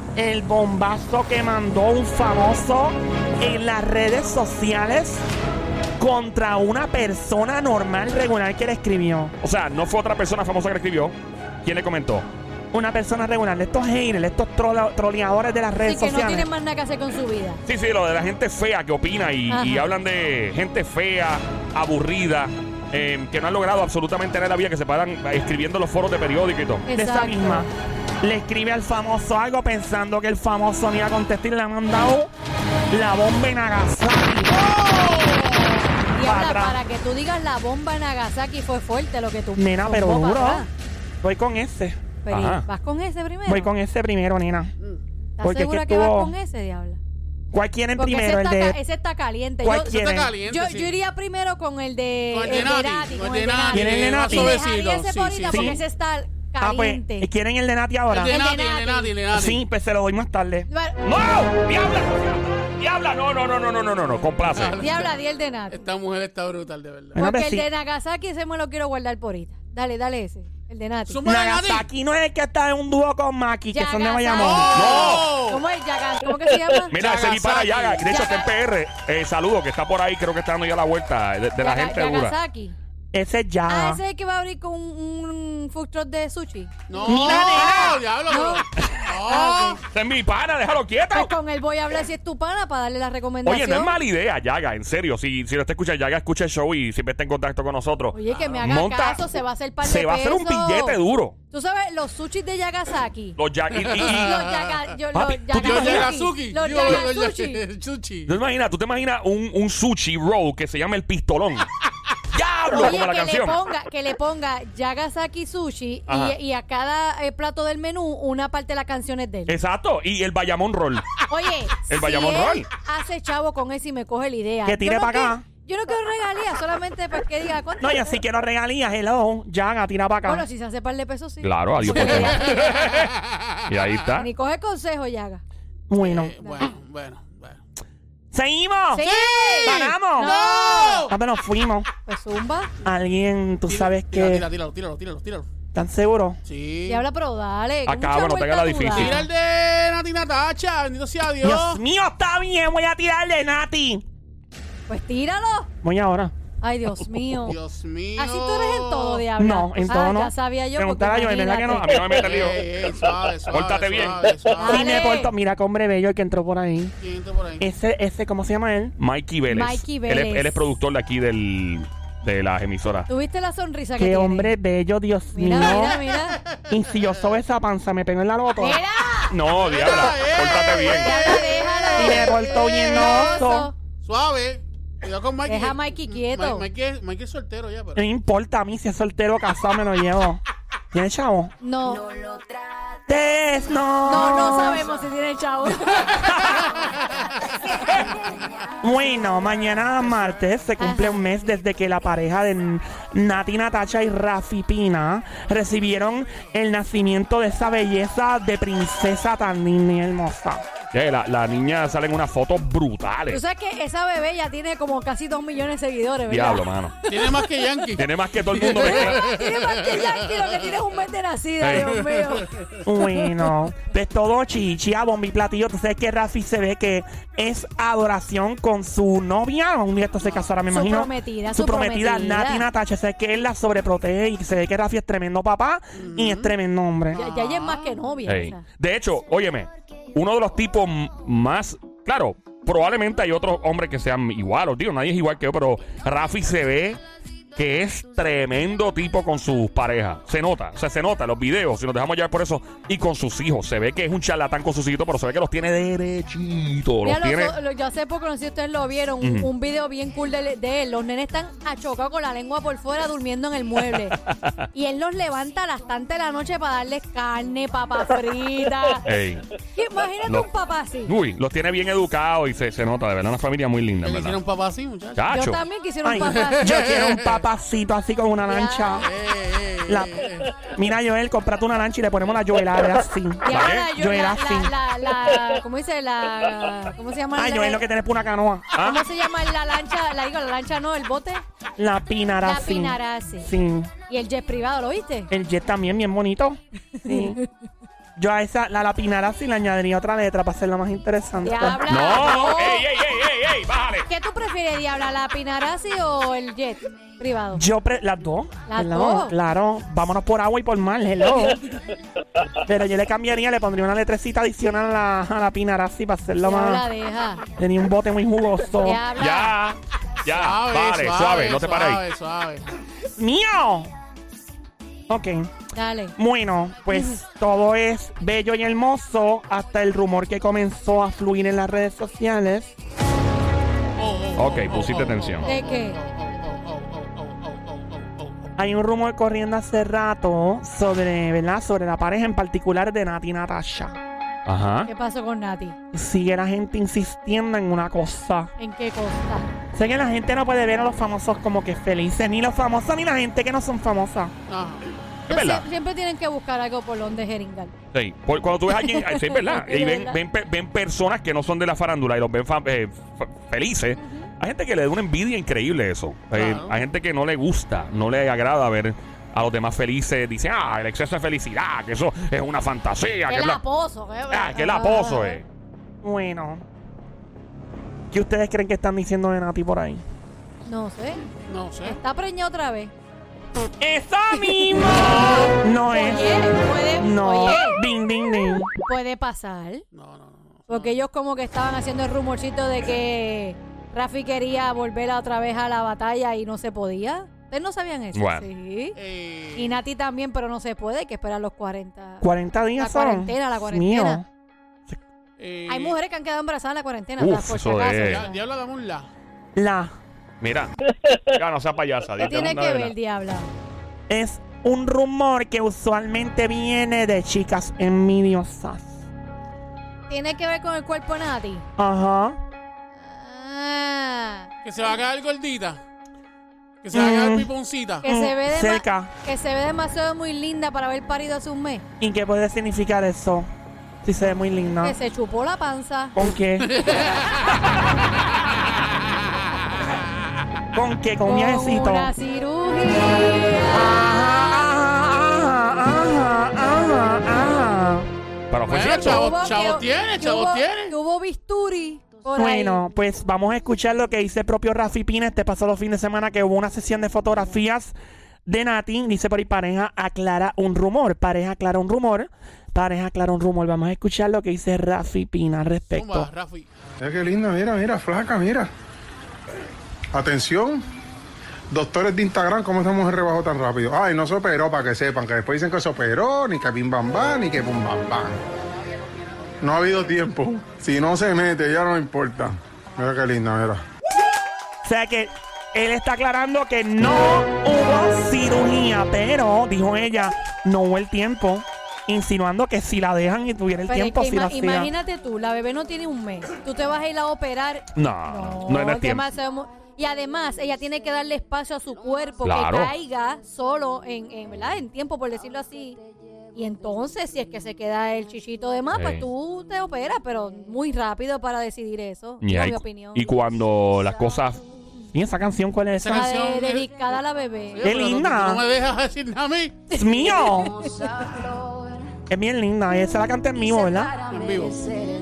el bombazo que mandó un famoso en las redes sociales contra una persona normal regular que le escribió. O sea, no fue otra persona famosa que le escribió. ¿Quién le comentó? Una persona regular, de estos haters, de estos trolo- troleadores de las redes Así que no sociales. tienen más nada que hacer con su vida. Sí, sí, lo de la gente fea que opina y, y Ajá. hablan de gente fea, aburrida, eh, que no han logrado absolutamente nada en la vida, que se paran escribiendo en los foros de periódico y todo. de esa Exacto. misma. Le escribe al famoso algo pensando que el famoso me iba a contestar y le ha mandado la bomba en Nagasaki. ¡Oh! Y Para ahora, atrás. para que tú digas la bomba en Nagasaki fue fuerte lo que tú Nena, tumbó pero para duro. atrás. Voy con ese. Pero Ajá. ¿y vas con ese primero. Voy con ese primero, nena. ¿Estás porque es segura que que, vas estuvo- con ese, diabla? ¿Cuál quieren Porque primero? ese, El está, de. ca- ese está caliente. ¿Cuál Yo, quiere? Está caliente, yo, pues sí. yo iría primero con el de Con el el de de Nati, Nati, con el de de Nati. ¿Quién es el de más Nati? Y suavecito, dejaría ese sí, por sí, ahorita sí. porque ese está Ah, pues. caliente. ¿Quieren el de Nati ahora? El de El de Nati, el de Nati. Nati, el de Nati. Sí, pues se lo doy más tarde. Bueno, ¡No! ¡Diabla! ¡Diabla! No, no, no, no, no, no, no, no. Complace. Diabla. Diabla, di el de Nati. Esta mujer está brutal, de verdad. Bueno, Porque pero el sí. de Nagasaki ese me lo quiero guardar por ahorita. Dale, dale ese. El de Nati. Suma- Bueno, Nagasaki no es el que está en un dúo con Maki, que son de Yagasaki. Bayamón. ¡No! ¿Cómo es Yaga- ¿Cómo que se llama? Mira, ese mi para Yaga. De hecho, está Yaga- en PR. Eh, saludo, que está por ahí, creo que está dando ya la vuelta de, de la Yaga- gente dura. Yagasaki. Oh. Ese es Ah, Yaga. ese es el que va a abrir con un, un food truck de sushi. No, Mira, nena. diablo. No. No. ¡Oh! Ah, ok. Ese es mi pana, déjalo quieto. Pues con él voy a hablar si es tu pana para darle la recomendación. Oye, no es mala idea, Yaga, en serio. Si, si lo está escuchando, Yaga escucha el show y siempre está en contacto con nosotros. Oye, que me haga Monta- caso, se va a hacer par de Se va a hacer un pesos. billete duro. Tú sabes, los sushis de Yagasaki. Los E. ya- y- y- y- Los yaga, yo, Papi, los ¿tú te Yo imaginas? Yagazuki. yagazuki. Los Digo, yo yagasushi. Yagasuki. ¿Tú te imaginas, tú te imaginas un, un sushi roll que se llama el pistolón? ¡Diablo! Oye, como la que le, canción. ponga, que le ponga Yagasaki Sushi Ajá. y, y a cada eh, plato del menú una parte de las canciones de él. Exacto. Y el Bayamón roll. Oye, El Bayamón si él Roll. hace chavo con eso y me coge la idea. Que Yo tire no pa' quiero- acá. Yo no quiero regalías, solamente para que diga cuánto. No, yo sí quiero regalías. Hello, Yaga, tira para acá. Bueno, si se hace par de pesos, sí. Claro, adiós. pues, por Porque favor. y ahí está. Ni coge consejo, Yaga. Bueno, Eh, Bueno, bueno, bueno. seguimos. Sí. Paramos. No. Ah, pero fuimos. Pues zumba. Alguien, tú sabes Tira, que. tira, tíralo, tíralo, tíralo, tíralo. ¿Tan seguro? Sí. Y habla, pero dale. Acá, mucha bueno, vuelta pégala tú difícil. das. Tira el de Nati Natacha, bendito sea Dios. Dios mío, está bien. Voy a tirarle, Nati. Pues tíralo. Voy ahora. Ay, Dios mío. Dios mío. Eh, Así tú eres en todo, diablo. No, en todo Ah, no. Ya sabía yo. porque Preguntaba yo, en verdad que no. A mí imagínate. no me mete Ey, lío. ey, suave, suave, Pórtate suave, bien. suave. Y me Dale. porto. Mira, qué hombre bello el que entró por ahí. ¿Quién entra por ahí? Ese, ese, ¿cómo se llama él? Mikey Vélez. Mikey Él es- Él, Vélez. es productor de aquí del, de las emisoras. Tuviste la sonrisa que Qué tiene? hombre bello, Dios Mira, mío. mira, mira. Y si yo soy esa panza, me pego en la loto. Mira. No, diabla. ¡Eh! Pórtate bien. Diabla, déjalo. Y me porto bien oso. Suave. Cuidado con Mikey. Deja a que- Mikey quieto. Mi- Mikey, es- Mikey es soltero ya, No pero. importa a mí si es soltero o casado, me lo llevo. ¿Tiene chavo? No. Tres, no. No, no sabemos si tiene chavo. Bueno, mañana martes se cumple Ajá. un mes desde que la pareja de Nati Natacha y Rafi Pina recibieron el nacimiento de esa belleza de princesa tan linda y hermosa. Eh, la, la niña sale en unas fotos Tú brutales. sabes que esa bebé ya tiene como casi dos millones de seguidores, ¿verdad? Diablo, mano. Tiene más que Yankee. Tiene más que todo el mundo. que- Tiene más que Yankee, lo que tiene es un mes de nacida, Ey. Dios mío. Bueno, pues todo chichi a bombi platillo. Tú sabes que Rafi se ve que es adoración con su novia. Un día esto se casará, me Su imagino. prometida, Su su prometida, prometida. Nati Natacha. Sabes que él la sobreprotege y se ve que Rafi es tremendo papá y Mm. es tremendo hombre. Ya, ya ella es más que novia. Ey. o sea. De hecho, óyeme, uno de los tipos m- más, claro, probablemente hay otros hombres que sean igual, o digo, nadie es igual que yo, pero Rafi se ve que es tremendo tipo con sus parejas. Se nota, o sea, se nota en los videos, si nos dejamos llevar por eso, y con sus hijos. Se ve que es un charlatán con sus hijos, pero se ve que los tiene derechitos. Mira, Pues Los los- tiene... los- yo hace poco, no sé si ustedes lo vieron, un, un video bien cool de, de él. Los nenes están achocados con la lengua por fuera durmiendo en el mueble. y él los levanta a las tantas de la noche para darles carne, papas fritas. Ey. Imagínate Eh, No. un papá así. Uy, los tiene bien educados y se, se nota, de verdad, una familia muy linda, en Le ¿verdad? hicieron papá así, muchachos. Chacho. Yo también quisiera un Ay, papá así. yo quiero un papá pasito así con una lancha. Eh, eh, La- eh. mira, Joel, comprate una lancha y le ponemos la Joelare así. Y ahora ¿Eh? yo, Yo era la, así. la, la, la- ¿cómo dice? La, ¿cómo se llama? Ay, la, Joel, lo que tenés por una canoa. Ah, ¿Cómo se llama la lancha? La digo, la lancha no, el bote. La pinarasi. La Pinarasi. Sí. Y el jet privado, ¿lo viste? El jet también, bien bonito. Sí. Yo a esa, la, la pinarasi le añadiría otra letra para hacerla más interesante. Diabla. No, ey, ey, ey, ey, ey, bájale. ¿Qué tú prefieres, Diabla, la Pinarasi o el jet privado? Yo, pre- las dos. Las hello, dos. Claro, vámonos por agua y por mar, hello. Pero yo le cambiaría, le pondría una letrecita adicional a la, a la pinarasi para hacerlo Diabla, más. deja. Tenía un bote muy jugoso. Diabla. Ya, ya, Suave, vale, suave, no te pares ahí. Suave, suave. ¡Mío! Ok. Dale. Bueno, pues todo es bello y hermoso hasta el rumor que comenzó a fluir en las redes sociales. Oh, Ok, pusiste tensión. ¿De qué? Hay un rumor corriendo hace rato sobre, ¿verdad? Sobre la pareja en particular de Nati y Natasha. Ajá. ¿Qué pasó con Nati? Sigue la gente insistiendo en una cosa. ¿En qué costa? Sé que la gente no puede ver a los famosos como que felices, ni los famosos ni la gente que no son famosas. Ajá. Es verdad. Sie- Siempre tienen que buscar algo por donde jeringar. Sí. Por- Cuando tú ves a alguien, sí, es verdad. Es Y ven, verdad. ven, pe- ven personas que no son de la farándula y los ven fa- eh, fa- felices. Hay gente que le da una envidia increíble eso. Eh, Claro. hay gente que no le gusta, no le agrada ver a los demás felices. Dicen, ah, el exceso de felicidad, que eso es una fantasía. ¡Qué Que es la, laposo! qué- ah, que es la pozo, eh. Bueno. ¿Qué ustedes creen que están diciendo de Nati por ahí? No sé. No sé. Está preñada otra vez. ¡Eso mismo! No es. Oye, puede, No. oye, Ding, ding, ding. puede pasar. No, no, no. Porque ellos como que estaban haciendo el rumorcito de que Rafi quería volver otra vez a la batalla y no se podía. Ustedes no sabían eso. Bueno. Sí. Eh, Y Nati también, pero no se puede, hay que esperar los 40. 40 días La son. cuarentena, la Dios cuarentena. Mío. eh, Hay mujeres que han quedado embarazadas en la cuarentena. Uf, o sea, por si eso acaso, es. o sea. Ya, diabla, dame un la. La. Mira, ya no sea payasa. ¿Qué dite tiene una que de ver, Diabla? Es un rumor que usualmente viene de chicas envidiosas. ¿Tiene que ver con el cuerpo de Nati? Ajá. Ah, Que se va a quedar gordita. Que se va a quedar Mm. piponcita. que, se Mm, ve dema- cerca. que se ve demasiado muy linda para haber parido hace un mes. ¿Y qué puede significar eso? Si se ve muy linda. Que se chupó la panza. ¿Con qué? ¿Con qué? Con un viajecito. una cirugía. Ajá, ajá, ajá, ajá. una. Pero fue Bueno, cierto. chavo. Hubo que- chavos tiene, que chavos hubo- tiene. que hubo bisturi. por ahí. Bueno, pues vamos a escuchar lo que dice el propio Rafi Pina este pasado fin de semana que hubo una sesión de fotografías de Nati. Dice por ahí, pareja aclara un rumor, pareja aclara un rumor, pareja aclara un rumor. Vamos a escuchar lo que dice Rafi Pina al respecto. Zumba, Rafi. Mira qué linda, mira, mira, flaca, mira. Atención. Doctores de Instagram, ¿cómo esta mujer rebajó tan rápido? Ay, no se operó, para que sepan, que después dicen que se operó, ni que pim bam bam, ni que pum bam bam. No ha habido tiempo. Si no se mete, ya no importa. Mira qué linda, mira. O sea que él está aclarando que no hubo cirugía, pero dijo ella, no hubo el tiempo, insinuando que si la dejan y tuviera el Pero es tiempo, que si ima- la hacía. imagínate tú, la bebé no tiene un mes. Tú te vas a ir a operar. No, no, no es ¿qué tiempo. más hacemos? Y además, ella tiene que darle espacio a su cuerpo Claro. que caiga solo en, en, ¿verdad? en tiempo, por decirlo así. Y entonces, si es que se queda el chichito de más, Sí. pues tú te operas, pero muy rápido para decidir eso. Y, es hay- mi opinión. y cuando las cosas. ¿Y esa canción cuál es? Esa La esa? de- canción- dedicada a la bebé. Qué Pero tú- linda. tú No me dejas decir nada a mí. ¡Es mío! Es bien linda, esa la canta en vivo, ¿verdad? En vivo.